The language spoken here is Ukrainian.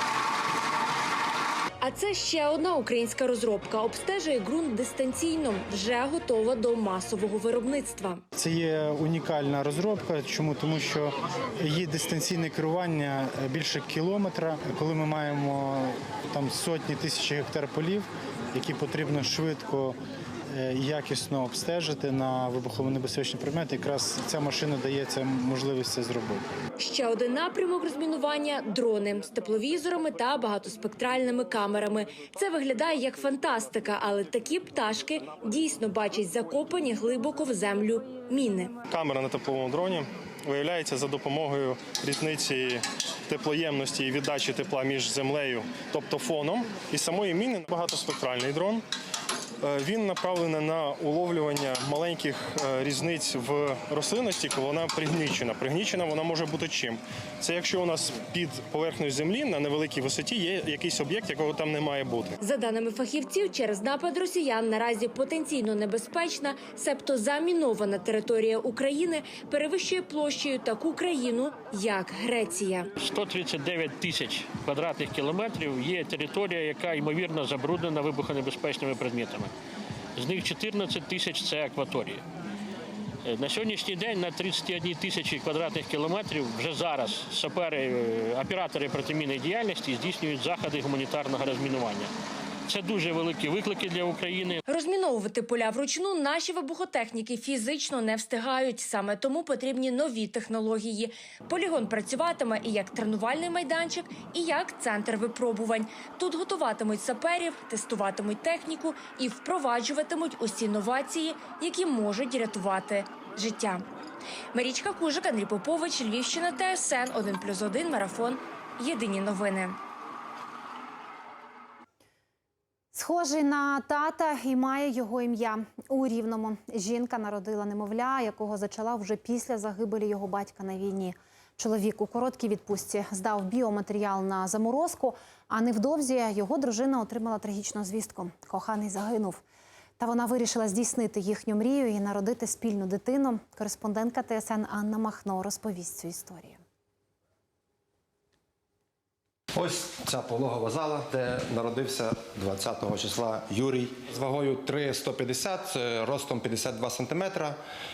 А це ще одна українська розробка. Обстежує ґрунт дистанційно, вже готова до масового виробництва. Це є унікальна розробка. Чому? Тому що є дистанційне керування більше кілометра, коли ми маємо там сотні тисяч гектар полів, які потрібно швидко якісно обстежити на вибухово-небезпечні предмети. Якраз ця машина дає це можливість це зробити. Ще один напрямок розмінування дрони з тепловізорами та багатоспектральними камерами. Це виглядає як фантастика, але такі пташки дійсно бачать закопані глибоко в землю міни. Камера на тепловому дроні виявляється за допомогою різниці теплоємності і віддачі тепла між землею, тобто фоном, і самої міни багатоспектральний дрон. Е, Він направлений на уловлювання маленьких е, різниць в рослинності, коли вона пригнічена. Пригнічена вона може бути чим. Це якщо у нас під поверхнею землі на невеликій висоті є якийсь об'єкт, якого там не має бути. За даними фахівців, через напад росіян наразі потенційно небезпечна, себто замінована територія України перевищує площею таку країну, як Греція. 139 тисяч квадратних кілометрів є територія, яка ймовірно забруднена вибухонебезпечними предметами. З них 14 тисяч це акваторія. Е, На сьогоднішній день на 31 тисячі квадратних кілометрів вже зараз сапери, е, оператори протимінної діяльності здійснюють заходи гуманітарного розмінування. Це дуже великі виклики для України. Розміновувати поля вручну наші вибухотехніки фізично не встигають. Саме тому потрібні нові технології. Полігон працюватиме і як тренувальний майданчик, і як центр випробувань. Тут готуватимуть саперів, тестуватимуть техніку і впроваджуватимуть усі новації, які можуть рятувати життя. Марічка Кужик, Андрій Попович, Львівщина, ТСН 1+,1, Марафон. Єдині новини. Схожий на тата і має його ім'я у Рівному. Жінка народила немовля, якого зачала вже після загибелі його батька на війні. Чоловік у короткій відпустці здав біоматеріал на заморозку, а невдовзі його дружина отримала трагічну звістку. Коханий загинув. Та вона вирішила здійснити їхню мрію і народити спільну дитину. Кореспондентка ТСН Анна Махно розповість цю історію. Ось ця пологова зала, де народився 20 числа Юрій з вагою 3,150, е, ростом 52 сантиметра.